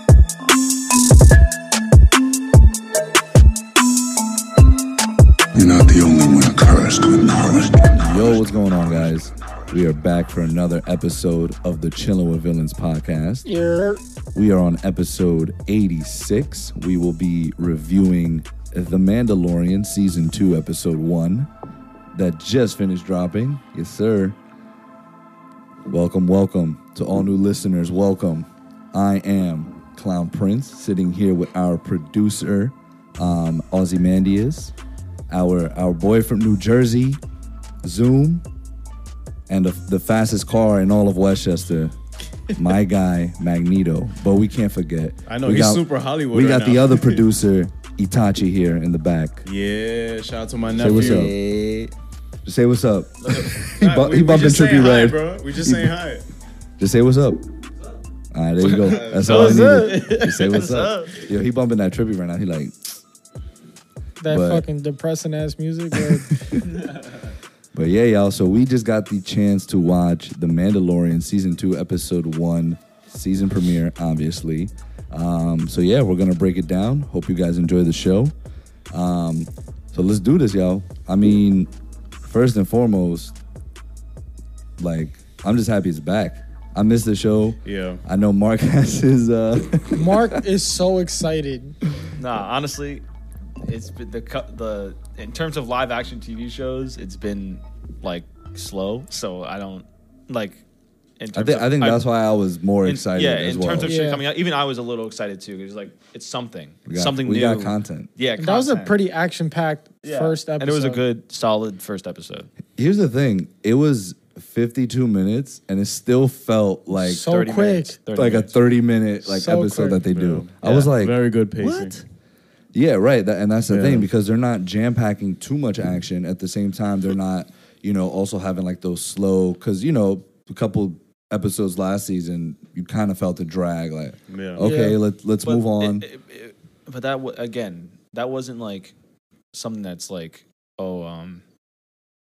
You're not the only one cursed with knowledge. Yo, what's going on, guys? We are back for another episode of the Chillin' with Villains podcast. We are on episode 86. We will be reviewing The Mandalorian season 2 episode 1 that just finished dropping. Yes, sir. Welcome, welcome to all new listeners. Welcome. I am Clown Prince sitting here with our producer um Ozymandias, our our boy from New Jersey, Zoom, and the, the fastest car in all of Westchester. My guy Magneto, but we can't forget. I know, we he's super Hollywood We right got the now. other producer Itachi here in the back. Yeah, shout out to my Say nephew. what's up. Just say what's up. he Nah, bu- we- he we bumping just saying Trippy hi, Red. bro. We just saying hi. Just say what's up. All right, there you go. That's all I needed. Just say what's up. Yo, he bumping that trippy right now. He like, That But- fucking depressing ass music. But but yeah, y'all. So we just got the chance to watch The Mandalorian season two, episode one, season premiere, obviously. Um, so yeah, we're gonna break it down. Hope you guys enjoy the show. Um, so let's do this, y'all. I mean, first and foremost, like I'm just happy it's back. I missed the show. Yeah. I know Mark has his uh Mark is so excited. Nah, honestly, it's been the cu- the in terms of live action TV shows, it's been like slow. So I don't like. In I terms think of, I think that's why I was more in- excited Yeah, as in well. terms of shit Yeah. coming out, even I was a little excited too because like it's something, we got, something we new. got content. Yeah, That was a content. pretty action packed Yeah. first episode. and it was a good, solid first episode. Here's the thing: it was 52 minutes, and it still felt like So 30 quick. minutes, 30 like a minutes. 30 minute like So episode that quick. they do. Yeah. I was Yeah. like, Very good pacing. What? Yeah, right. That, and that's the Yeah. thing because they're not jam packing too much action. At the same time, they're not, you know, also having like those slow because you know a couple episodes last season you kind of felt the drag. Like, Yeah. okay, Yeah. let let's But move it- on. it- it- but that wa again, that wasn't like something that's like oh um.